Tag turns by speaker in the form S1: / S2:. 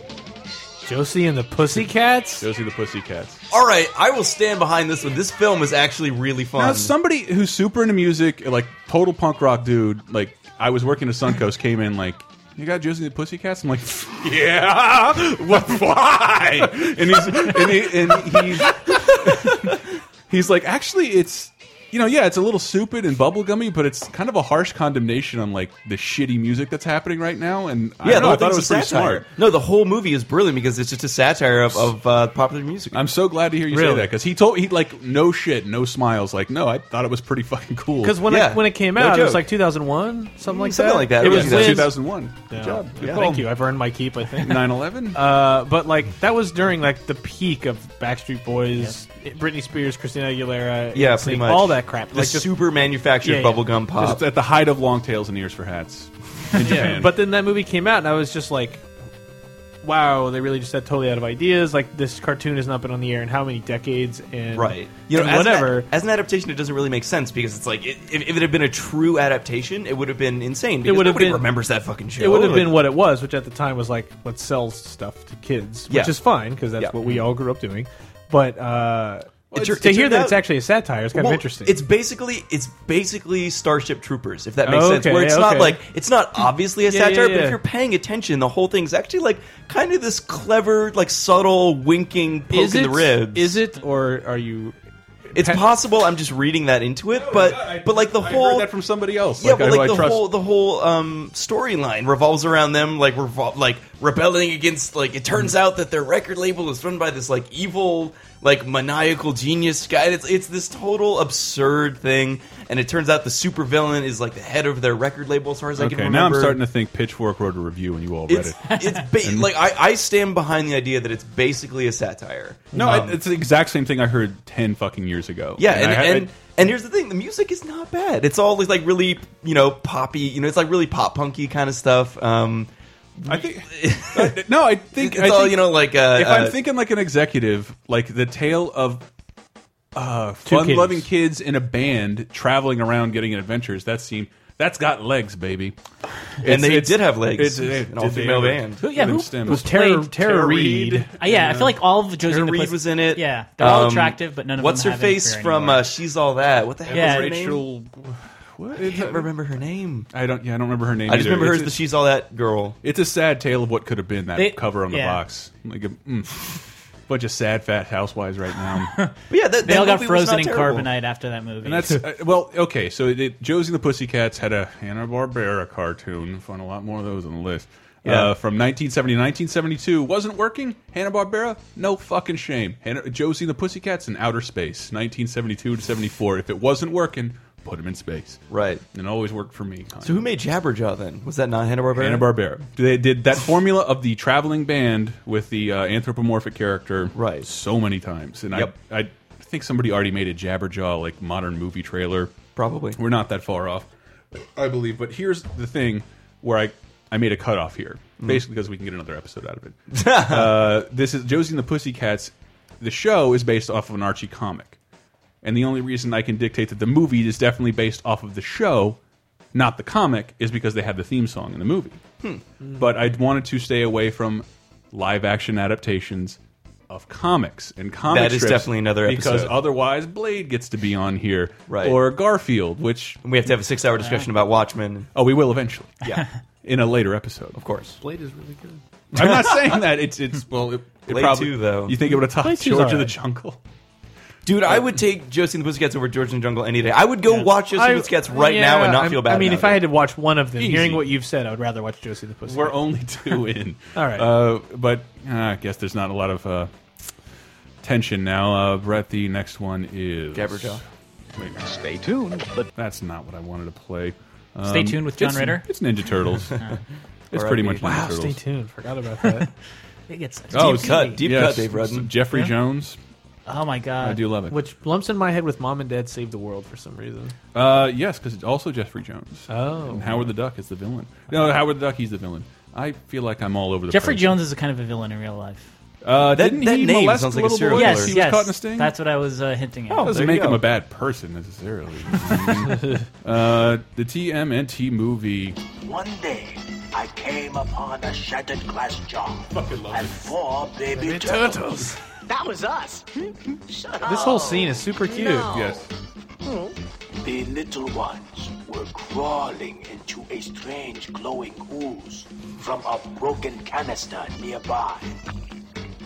S1: Josie and the Pussycats?
S2: Josie the Pussycats.
S3: All right, I will stand behind this one. This film is actually really fun.
S2: Now, somebody who's super into music, like total punk rock dude, like I was working at Suncoast, came in like, "You got Josie the Pussycats?" I'm like, yeah, what? Why? And he's and, he, and he's he's like, actually, it's you know, yeah, it's a little stupid and bubblegummy, but it's kind of a harsh condemnation on like the shitty music that's happening right now. And I,
S3: Yeah,
S2: don't know, I thought
S3: the whole
S2: it
S3: thing's
S2: was
S3: a
S2: pretty
S3: satire.
S2: smart.
S3: No, the whole movie is brilliant because it's just a satire of, of uh, popular music.
S2: I'm so glad to hear you say
S1: Really?
S2: that because he told he like no shit, no smiles. Like no, I thought it was pretty fucking cool.
S1: Because when
S3: Yeah.
S1: it when it came
S3: No
S1: out, it was
S3: joke.
S1: like 2001, something like
S3: Something
S1: that.
S3: like that,
S1: It
S3: yeah.
S1: was
S3: Yeah.
S1: when-
S2: 2001. Good
S1: Yeah.
S2: job. Good
S1: Yeah,
S2: call.
S1: Thank you. I've earned my keep. I think.
S2: 9/11.
S1: Uh, but like that was during like the peak of Backstreet Boys, Britney Spears, Christina Aguilera,
S3: yeah,
S1: NSYNC,
S3: pretty much
S1: all that crap.
S3: The
S1: Like just-
S3: super manufactured
S1: Yeah, yeah.
S3: bubblegum pop.
S2: It's at the height of long tails and ears for hats in Japan.
S1: But then that movie came out, and I was just like, "Wow, they really just had totally out of ideas." Like this cartoon has not been on the air in how many decades, and
S3: Right. You know,
S1: and
S3: as
S1: whatever.
S3: An, as an adaptation, it doesn't really make sense because it's like, it, if, if it had been a true adaptation, it would have been insane because
S1: would have
S3: nobody
S1: been-
S3: remembers that fucking show.
S1: it would have been what it was, which at the time was like, "Let's sell stuff to kids," which
S3: Yeah.
S1: is fine because that's
S3: Yeah.
S1: what we all grew up doing. But uh,
S3: It tur-
S1: to
S3: it
S1: hear
S3: turned
S1: that
S3: out-
S1: it's actually a satire is kind
S3: Well,
S1: of interesting.
S3: It's basically it's basically Starship Troopers, if that makes
S1: Oh,
S3: sense.
S1: okay,
S3: Where it's
S1: yeah,
S3: not
S1: okay.
S3: like it's not obviously a
S1: Yeah, yeah,
S3: satire, but
S1: yeah.
S3: if you're paying attention, the whole thing's actually like kind of this clever, like subtle winking poke
S1: is
S3: in
S1: it,
S3: the ribs.
S1: Is it or are you?
S3: It's possible I'm just reading that into it, but but like the
S2: I
S3: whole
S2: heard that from somebody else.
S3: yeah,
S2: like,
S3: but
S2: I-
S3: like
S2: who I
S3: the
S2: trust.
S3: whole the whole um, storyline revolves around them like revol- like rebelling against like it turns out that their record label is run by this like evil like maniacal genius guy. It's it's this total absurd thing, and it turns out the supervillain is like the head of their record label. As far as I can
S2: okay,
S3: remember,
S2: now I'm starting to think Pitchfork wrote a review and you all read
S3: It's
S2: it.
S3: it's ba- like I, I stand behind the idea that it's basically a satire.
S2: No,
S3: Um,
S2: I, it's the exact same thing I heard ten fucking years ago.
S3: Yeah,
S2: I
S3: and
S2: had-
S3: and, and here's the thing: the music is not bad. It's all like really you know poppy. You know, it's like really pop punky kind of stuff. Um,
S2: I think I- no, I think
S3: it's
S2: I
S3: all
S2: think
S3: you know like uh,
S2: If
S3: uh,
S2: I'm thinking like an executive, like the tale of uh, fun-loving kids. in a band traveling around getting an adventures, that seemed that's got legs, baby. It's-
S3: and they
S2: it's-
S3: did have legs.
S2: it's- it-
S3: an all female
S2: did they
S3: band.
S4: Who, yeah,
S2: Them
S4: who
S2: stems.
S4: was
S1: Tara,
S4: played-
S1: Tara Reid.
S4: Uh, yeah, I feel like all of Josie
S3: Tara
S4: and the
S3: Reed
S4: Pussycats-
S3: was in it.
S4: Yeah, they're all
S3: Um,
S4: attractive, but none of
S3: What's
S4: them
S3: her
S4: have any
S3: face
S4: career
S3: from
S4: anymore.
S3: uh, She's All That? What the hell
S4: Yeah.
S3: was her name?
S2: Rachel. What?
S3: I can't remember her name.
S2: I don't. Yeah, I don't remember her name.
S3: I just
S2: either.
S3: remember her as
S2: It's-
S3: the She's All That girl.
S2: It's a sad tale of what could have been that
S4: They-
S2: cover on the
S4: yeah.
S2: box. Like a mm, bunch of sad fat housewives right now.
S3: But yeah, that,
S4: They
S3: that
S4: all got
S3: movie was
S4: frozen
S3: not
S4: in
S3: terrible.
S4: carbonite after that movie.
S2: and that's uh, well, okay. So it, it, Josie and the Pussycats had a Hanna Barbera cartoon. Found a lot more of those on the list.
S3: Yeah.
S2: Uh, from 1970 to 1972 wasn't working. Hanna Barbera, no fucking shame. Hanna, Josie and the Pussycats in outer space, 1972 to 74. If it wasn't working, put them in space.
S3: Right.
S2: And it always worked for me. kinda.
S3: So who made Jabberjaw then? Was that not Hanna Barbera?
S2: Hanna Barbera. They did that formula of the traveling band with the uh, anthropomorphic character,
S3: Right.
S2: So many times, and
S3: Yep.
S2: I, I think somebody already made a Jabberjaw like modern movie trailer.
S3: Probably.
S2: We're not that far off, I believe. But here's the thing where I I made a cutoff here,
S3: Mm-hmm.
S2: basically because we can get another episode out of it. uh, this is Josie and the Pussycats. The show is based off of an Archie comic, and the only reason I can dictate that the movie is definitely based off of the show, not the comic, is because they had the theme song in the movie.
S3: Hmm.
S2: But I wanted to stay away from live action adaptations. Of comics and comic
S3: That is
S2: strips
S3: definitely another
S2: because
S3: episode.
S2: otherwise Blade gets to be on here
S3: Right.
S2: or Garfield, which
S3: And we have to have a six-hour discussion about Watchmen.
S2: Oh, we will eventually.
S3: Yeah,
S2: In a later episode.
S3: of course.
S1: Blade is really good.
S2: I'm not saying that. It's it's well it, it
S3: Blade
S2: probably,
S3: two, though.
S2: You think it would have topped
S1: Blade two's
S2: George of
S1: all
S2: the
S1: right.
S2: Jungle.
S3: Dude, I would take Josie and the Pussycats over George and the Jungle any day. I would go watch Josie and the Pussycats right now and not
S1: I'm-
S3: feel bad.
S1: I mean,
S3: about
S1: if I
S3: it.
S1: had to watch one of them,
S2: Easy.
S1: hearing what you've said, I would rather watch Josie and the Pussycat.
S2: We're only two in.
S1: All right.
S2: Uh, but uh, I guess there's not a lot of uh, tension now. Uh, Brett, the next one is
S3: Jabberjaw.
S2: Wait,
S5: Stay tuned. The
S2: that's not what I wanted to play. Um,
S4: Stay tuned with John
S2: it's-
S4: Ritter.
S2: It's Ninja Turtles. it's pretty much Ninja
S1: wow,
S2: Turtles.
S1: Oh, stay tuned. Forgot about that.
S4: It gets such a
S2: Oh,
S4: deep
S2: it's-
S3: cut, deep
S2: yes,
S3: cut, Dave Rudden.
S2: Jeffrey Jones.
S4: Oh my god,
S2: I do love it.
S1: Which lumps in my head with Mom and Dad Saved the World for some reason.
S2: Uh, yes, because it's also Jeffrey Jones.
S1: Oh.
S2: And Howard the Duck is the villain. No, Howard the Duck, he's the villain. I feel like I'm all over the
S4: Jeffrey
S2: place.
S4: Jones is a kind of a villain in real life.
S2: Uh,
S3: That-
S2: didn't
S3: that
S2: he
S3: name
S2: molest
S3: sounds like a
S2: little
S3: serial
S2: boys?
S3: killer.
S4: Yes,
S2: He
S4: yes,
S2: was caught in a sting? Oh.
S4: that's what I was uh, hinting at.
S2: doesn't
S3: There you
S2: make him
S3: go.
S2: a bad person necessarily. uh, the TMNT movie.
S6: One day, I came upon a shattered glass jar and four baby, turtles. That was us. Shut up.
S1: This whole scene is super cute.
S2: Yes.
S6: The little ones were crawling into a strange glowing ooze from a broken canister nearby.